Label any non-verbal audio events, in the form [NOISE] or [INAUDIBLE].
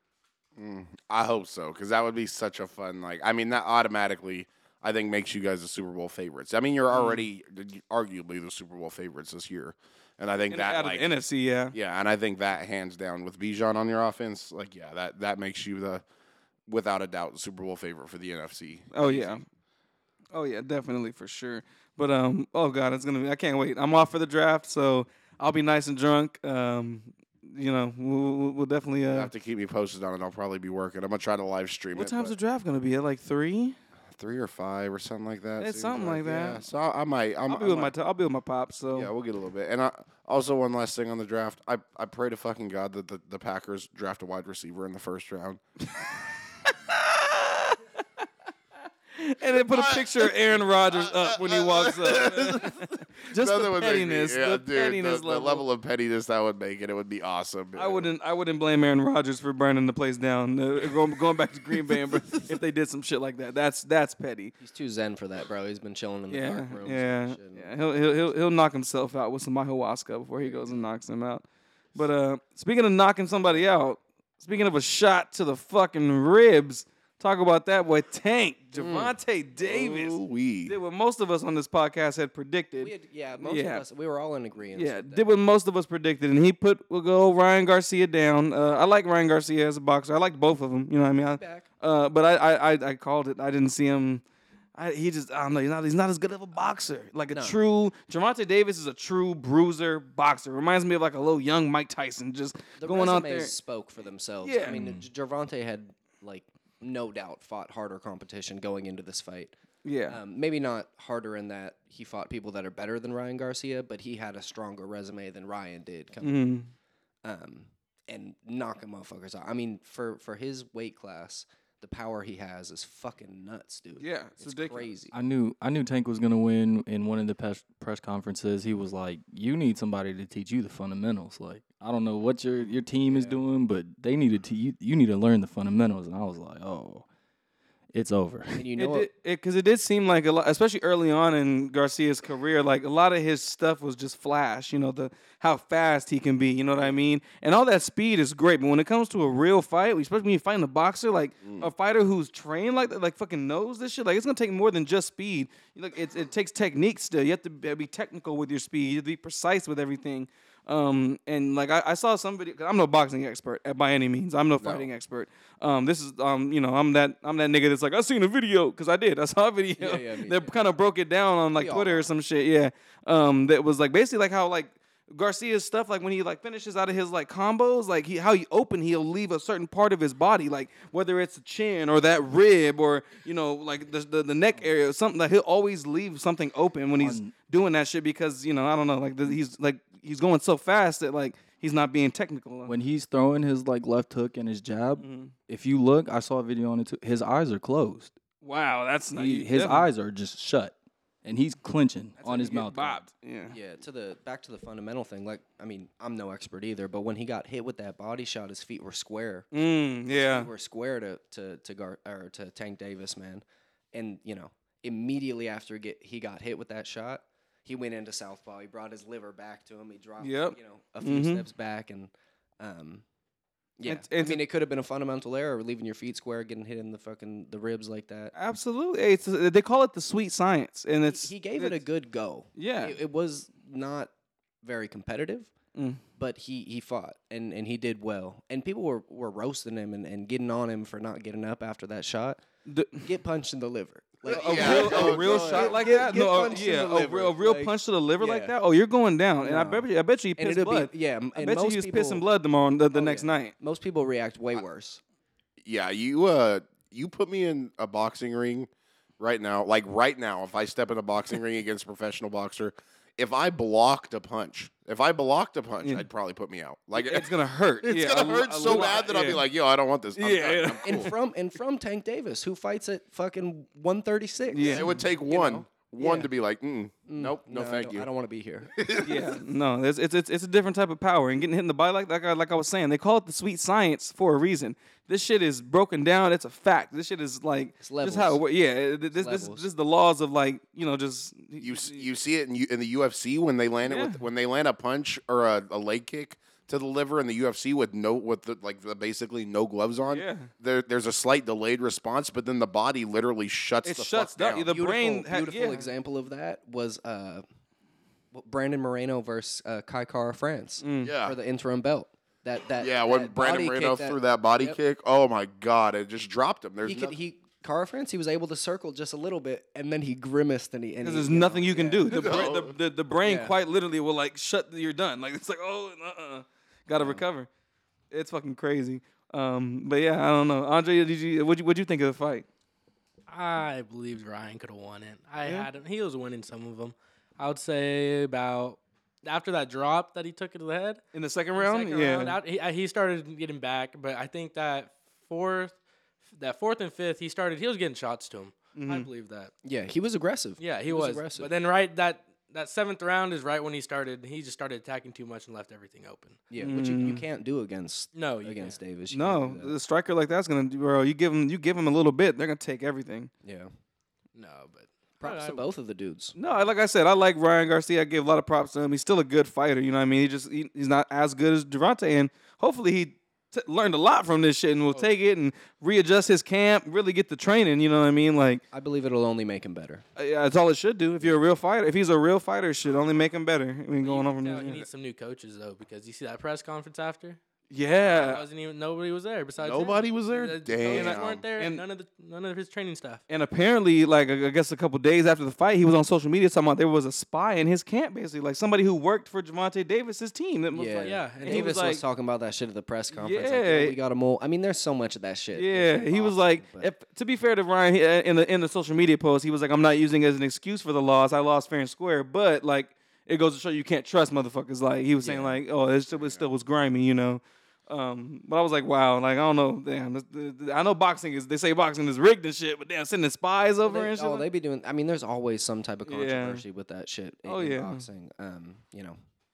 I hope so, because that would be such a fun. Like, I mean, that automatically, I think, makes you guys the Super Bowl favorites. I mean, Mm. you're already arguably the Super Bowl favorites this year, and I think And that out like, of the NFC, yeah. yeah, and I think that hands down with Bijan on your offense, like, yeah, that that makes you the without a doubt Super Bowl favorite for the NFC. Oh yeah. Oh yeah, definitely for sure. But um, oh god, it's gonna be. I can't wait. I'm off for the draft, so I'll be nice and drunk. Um, you know, we'll, we'll- we'll definitely. You Uh, have to keep me posted on it. I'll probably be working. I'm gonna try to live stream what it. time's the but draft gonna be? At like three. three or five or something like that. It's seems something like that. Yeah, so I, I might. I'm, I'll be I with might- my. T- I'll be with my pops. So [LAUGHS] Yeah, we'll get a little bit. And I also one last thing on the draft. I, I pray to fucking God that the, the Packers draft a wide receiver in the first round. and then put a picture of Aaron Rodgers up when he walks [LAUGHS] up. Just That the would make me- pettiness, yeah, the dude, pettiness the, level. the level of pettiness that would make it. It would be awesome. I wouldn't. I wouldn't blame Aaron Rodgers for burning the place down. Uh, going, going back to Green Bay, bro, if they did some shit like that, that's that's petty. He's too zen for that, bro. He's been chilling in the Yeah, dark rooms. and yeah, shit. yeah. He'll, he'll he'll he'll knock himself out with some ayahuasca before he goes and knocks him out. But uh, speaking of knocking somebody out, speaking of a shot to the fucking ribs, talk about that boy Tank Mm. Javante Davis we. did what most of us on this podcast had predicted. We had, Oh. yeah, most Yeah. of us, we were all in agreement. Yeah, did what most of us predicted, and he put will go Ryan Garcia down. Uh, I like Ryan Garcia as a boxer. I like both of them. You know what I mean? I, Back. Uh, but I, I I I called it. I didn't see him. I, he just I don't know. He's not he's not as good of a boxer. Like a true Javante Davis is a true bruiser boxer. Reminds me of like a little young Mike Tyson just The going out resumes there. spoke for themselves. Yeah. I mean, J- Gervonta had, like, no doubt fought harder competition going into this fight. Yeah, Um, maybe not harder in that he fought people that are better than Ryan Garcia, but he had a stronger resume than Ryan did. Coming. Mhm. um, and knock a motherfuckers out. I mean, for for his weight class, the power he has is fucking nuts, dude. Yeah, it's it's, ridiculous. crazy. I knew I knew Tank was gonna win in one of the pes- press conferences. He was like, "You need somebody to teach you the fundamentals." Like I don't know what your your team is doing, but they needed to you, you need to learn the fundamentals. And I was like, oh, it's over. And you It know what? did because it, did seem like a lot, especially early on in Garcia's career, like a lot of his stuff was just flash. You know the how fast he can be. You know what I mean? And all that speed is great, but when it comes to a real fight, especially when you're fighting a boxer, like Mm. a fighter who's trained like that, like fucking knows this shit. Like it's gonna take more than just speed. Like it, it takes technique still. You have to be be technical with your speed. You have to be precise with everything. Um, and like I, I saw somebody, cause I'm no boxing expert uh, by any means. I'm no fighting expert. Um, this is um, you know, I'm that I'm that nigga that's like I seen a video because I did. [LAUGHS] I saw a video yeah, me that kind of broke it down on like all Twitter or some shit. Yeah. Um, that was like basically like how like Garcia's stuff like when he like finishes out of his like combos, like he how he open he'll leave a certain part of his body, like whether it's the chin or that rib or you know like the the, the neck area or something. Like he'll always leave something open when he's doing that shit because you know I don't know like the, he's like he's going so fast that like he's not being technical. when he's throwing his like left hook and his jab, if you look, I saw a video on it too. His eyes are closed. wow, that's not He, his eyes are just shut, and he's clinching on his mouth. guard. bobbed. Yeah. Yeah, to the back to the fundamental thing. Like, I mean, I'm no expert either, but when he got hit with that body shot, his feet were square. Mm, yeah. They were square to to to Gar- or to Tank Davis, man. And you know, immediately after get, he got hit with that shot, he went into southpaw. He brought his liver back to him. He dropped, Yep. you know, a few Mhm. steps back, and um, yeah. It's- it's- I mean, it could have been a fundamental error, leaving your feet square, getting hit in the fucking the ribs like that. Absolutely. It's, they call it the sweet science, and it's he gave it a it's- good go. Yeah. It, it was not very competitive, Mm. but he, he fought and, and he did well. And people were, were roasting him and, and getting on him for not getting up after that shot. The- Oh, Get punched in the liver. Like, a Yeah, real, go- a real go shot ahead. like Get- that, get no, uh, punched in yeah, the a liver, real, a real like- punch to the liver like yeah. that. Oh, you're going down, and I No. bet you, I bet you he and pissed it'll blood. be yeah. m- I and bet you most he was people, pissing blood tomorrow, the, the Oh, next yeah. night. Most people react way worse. Yeah, you uh you put me in a boxing ring right now. Like right now, if I step in a boxing ring against a professional boxer, if I blocked a punch, if I blocked a punch, Yeah. I'd probably put me out. Like It's gonna hurt. [LAUGHS] it's yeah, gonna a lo- hurt a so lot, bad that I'll be yeah. like, yo, I don't want this. I'm Yeah, done. yeah. I'm And cool. from and from Tank Davis, who fights at fucking one thirty six. Yeah. [LAUGHS] it would take one, know? one Yeah. to be like, mm, nope, no, thank you. I don't want to be here. yeah, [LAUGHS] no, it's, it's it's it's a different type of power, and getting hit in the body like like I, like I was saying, they call it the sweet science for a reason. This shit is broken down; it's a fact. This shit is like just how it, levels. wo- yeah. it- This this levels. this is the laws of like you know just you s- you see it in, U- in the UFC when they land it with when they land a punch or a, a leg kick to the liver in the UFC with no with the, like the basically no gloves on. Yeah. There there's a slight delayed response, but then the body literally shuts It the shuts fuck down. down. The beautiful, brain ha- beautiful yeah. example of that was uh, what- Brandon Moreno versus uh, Kai Car France Yeah. for the interim belt. That that yeah, when that Brandon body Moreno kick that- threw that body yep. kick, oh my god, it just dropped him. There's he could no- he Car France he was able to circle just a little bit and then he grimaced and he and Because he, there's you know, nothing you can yeah. [LAUGHS] do. The, bra- the, the, the brain Yeah. quite literally will like shut. You're done. Like it's like oh, uh, uh gotta recover. It's fucking crazy. Um, but yeah, I don't know. Andre, did you what you what you think of the fight? I believed Ryan could have won it. I had him. He was winning some of them. I would say about after that drop that he took into the head. In the second round, second yeah, round, out- he, I- he started getting back, but I think that fourth, that fourth and fifth, he started. He was getting shots to him. I believe that. Yeah, he was aggressive. Yeah, he, was. aggressive. But then right that that seventh round is right when he started. He just started attacking too much and left everything open. Yeah, which you, you can't do against No, you against Davis. you can't no, do that. the striker like that's gonna do- bro. You give him you give him a little bit, they're gonna take everything. yeah. No, but Props I- to both of the dudes. No, I- like I said, I like Ryan Garcia. I give a lot of props to him. He's still a good fighter. You know what I mean? He just he, he's not as good as Durante, and hopefully he t- learned a lot from this shit and will take it and readjust his camp, really get the training. You know what I mean? Like I believe it'll only make him better. Uh, Yeah, that's all it should do. If you're a real fighter, if he's a real fighter, it should only make him better. I mean, going on from No, there. he Yeah, needs some new coaches though, because you see that press conference after. Yeah. wasn't even nobody was there besides him. Uh, Nobody was there? The- the Damn. coaches weren't there. And- And none of the none of his training staff. and apparently, like I I guess a couple days after the fight, he was on social media talking about there was a spy in his camp, basically, like somebody who worked for Javante Davis's team. That was Yeah, like, yeah, and and he Davis was was, like, talking about that shit at the press conference. like, Yeah. yeah, we got a mole. I mean, there's so much of that shit. Yeah, he was like, if, to be fair to Ryan, he, uh, in the in the social media post, he was like, "I'm not using it as an excuse for the loss. I lost fair and square, but like, it goes to show you can't trust motherfuckers." Like he was saying, like, "Oh, it still, it still was grimy," you know. Um, but I was like, "Wow!" Like I don't know, damn. this- th- th- I know boxing is they say boxing is rigged and shit, but damn, sending spies over They, and shit. oh, they like- be doing. I mean, there's always some type of Yeah. controversy with that shit. In, Oh, in yeah. boxing. Um, you know,